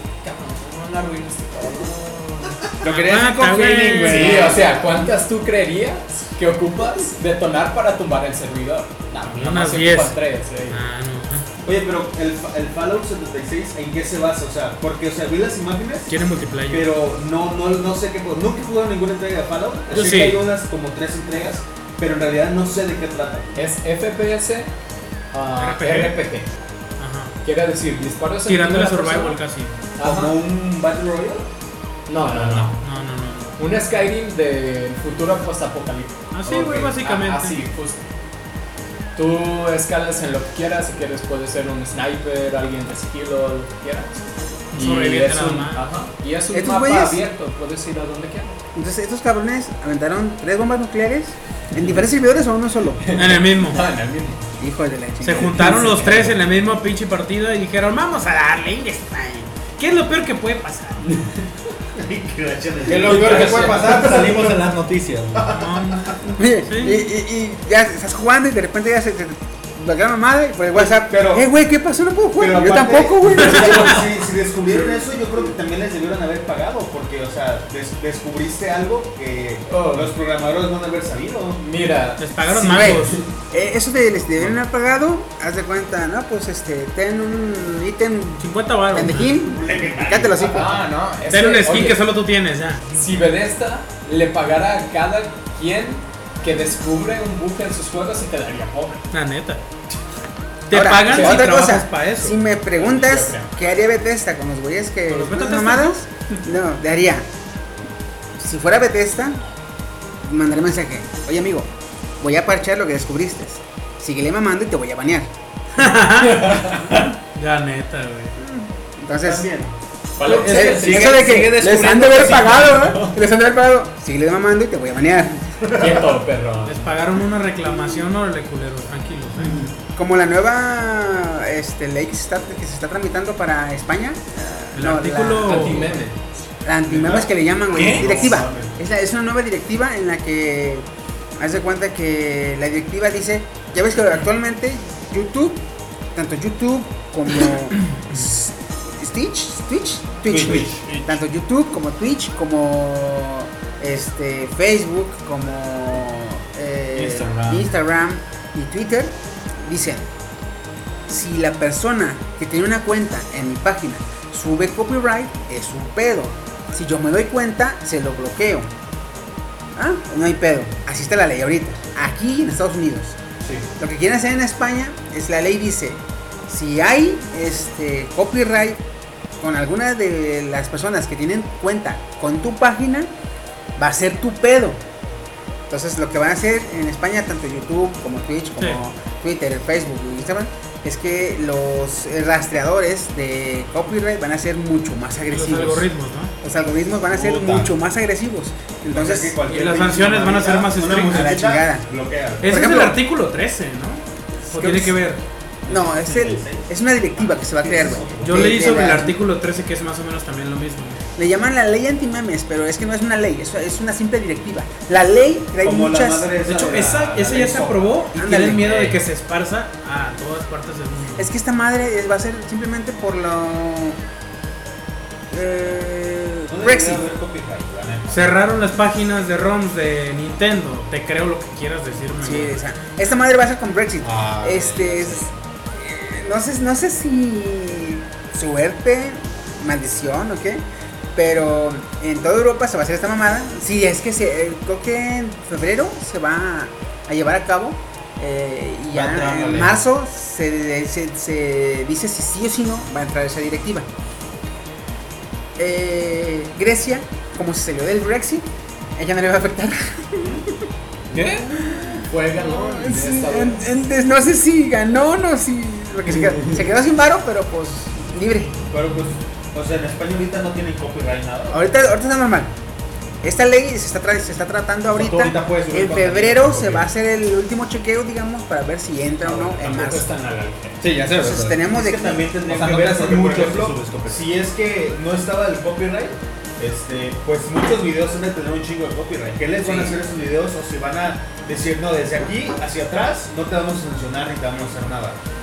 este Cabrón, no arruines tu cabrón. Lo quería decir Mata, con Ah, güey. feeling, güey. Sí, o sea, ¿cuántas tú creerías que ocupas detonar para tumbar el servidor? No, Unas más diez. tres. sí. Ah, no. Oye, pero el, fa- el Fallout 76, ¿en qué se basa? O sea, porque, o sea, vi las imágenes, Quiere multiplayer. pero no, no, no sé qué. Nunca he jugado ninguna entrega de Fallout. Yo sé sí. que hay unas como tres entregas, pero en realidad no sé de qué trata. Es FPS ah, RPG. RPG. Ajá. Quiere decir disparos en Tirándole primera survival persona. casi. Ajá. Como un Battle Royale. Ah, No, no, no. No, no, no. Un Skyrim de futuro postapocalíptico. Así, Ah, güey, Ok, básicamente. a- Así, justo. Tú escalas en lo que quieras, si quieres puede ser un sniper, alguien de sigilo, lo que quieras. Sobreviviente es nada un, más. ajá, y es un Estos mapa güeyes- abierto, puedes ir a donde quieras. Entonces, estos cabrones aventaron tres bombas nucleares en diferentes servidores o uno solo. En el mismo. Hijo de la chingada. Se juntaron los tres en la misma pinche partida y dijeron, vamos a darle y ya está. eh". ¿Qué es lo peor que puede pasar? Que lo peor que puede pasar, salimos en las noticias. Oye, Sí. y, y, y ya estás jugando y de repente ya se te la gran madre por el WhatsApp. Pero- eh, güey, ¿qué pasó? No puedo jugar. pero Yo aparte- tampoco, güey. si, si descubrieron eso, yo creo que también les debieron haber pagado, porque, o sea, des- descubriste algo que Oh. los programadores no han de haber sabido. Mira, Les pagaron Sí, güey. mangos. Eh, eso de les debieron haber pagado, haz de cuenta, no, pues este, ten un ítem 50 baros. pendejín, picate los cinco. ah, no, es Ten un skin oye, que solo tú tienes, ya. si Bethesda le pagara a cada quien que descubre un buque en sus juegos, se quedaría pobre. La neta. Te Ahora, pagan si otra trabajas cosa, para eso. Si me preguntas Yo creo. qué haría Bethesda con los güeyes que ¿Con los unas beta mamadas, no, le haría. Si fuera Bethesda, mandaré mensaje. Oye amigo, voy a parchar lo que descubriste. Síguele mamando y te voy a banear. La neta, güey. Entonces, Vale, eh, es que eso sigue- de sigue que les han descubriendo de haber cositas, pagado, ¿no? Les han de haber pagado. Síguele mamando y te voy a banear. Quieto, perro. Les pagaron una reclamación, órale, culeros, tranquilos. eh. Como la nueva este, ley que se está, que se está tramitando para España. El no, la- artículo. Antimeme. La antimemes que le llaman, güey. ¿Qué? Directiva. Es, la- es una nueva directiva en la que haz de cuenta que la directiva dice, ya ves que actualmente YouTube, tanto YouTube como S- Stitch, Twitch, Twitch, tanto YouTube como Twitch, como este Facebook, como eh, Instagram. Instagram y Twitter, dicen, si la persona que tiene una cuenta en mi página sube copyright, es un pedo. Si yo me doy cuenta, se lo bloqueo. Ah, no hay pedo. Así está la ley ahorita. Aquí en Estados Unidos. Lo que quieren hacer en España es la ley dice, si hay este copyright con alguna de las personas que tienen cuenta con tu página, va a ser tu pedo. Entonces lo que van a hacer en España, tanto YouTube como Twitch, como Sí. Twitter, Facebook y Instagram, es que los eh, rastreadores de copyright van a ser mucho más Los agresivos. algoritmos, ¿no? Los algoritmos van a ser Puta. mucho más agresivos. Entonces, Y las sanciones van a ser más estrictas. A la chingada. Bloquea. Ese ejemplo- es el artículo 13, ¿no? O Creo tiene que que ver. no, es, el, es una directiva que se va a crear, güey. Yo De- leí de sobre el la- artículo 13 que es más o menos también lo mismo. Le llaman la ley antimemes, pero es que no es una ley, es, es una simple directiva. La ley trae Como la muchas. madre esa De hecho, la- esa, la esa ya se Xbox. aprobó y Ándale. tienen miedo de que se esparza a todas partes del mundo. Es que esta madre es- va a ser simplemente por lo. Eh, No debería Brexit. haber copyright, la neta. Cerraron las páginas de ROMs de Nintendo. Te creo lo que quieras decirme. Sí, güey. o sea, esta madre va a ser con Brexit. Ah, este es- eh, no sé, no sé si suerte, maldición o qué, pero en toda Europa se va a hacer esta mamada. Sí, es que se, eh, creo que en febrero se va a llevar a cabo. eh, y Va a entrar ya la en ley. marzo se, eh, se- se dice si sí o si no va a entrar esa directiva. Eh, Grecia, como se salió del Brexit, ella no le va a afectar. ¿Qué? Fue ganón de Sí, esta en- vez. entonces, no sé si ganó no si. Porque se quedó, se quedó sin varo, pero pues libre. Pero pues, o sea, en España ahorita no tienen copyright nada. Ahorita, ahorita está normal. Esta ley se está, tra- se está tratando tú ahorita ahorita. puedes subir En contenido, febrero ok. se va a hacer el último chequeo, digamos, para ver si entra o no en Tampoco marzo. están al alcance. Sí, ya sé. Entonces ¿verdad? tenemos de Es que también tendría O sea, que no ver te hace porque, por mucho ejemplo, si subes copyright. si es que no estaba el copyright, este, pues muchos videos han de tener un chingo de copyright. ¿Qué les van a hacer esos videos? O si van a decir, no, desde aquí hacia atrás no te vamos a sancionar ni te vamos a hacer nada.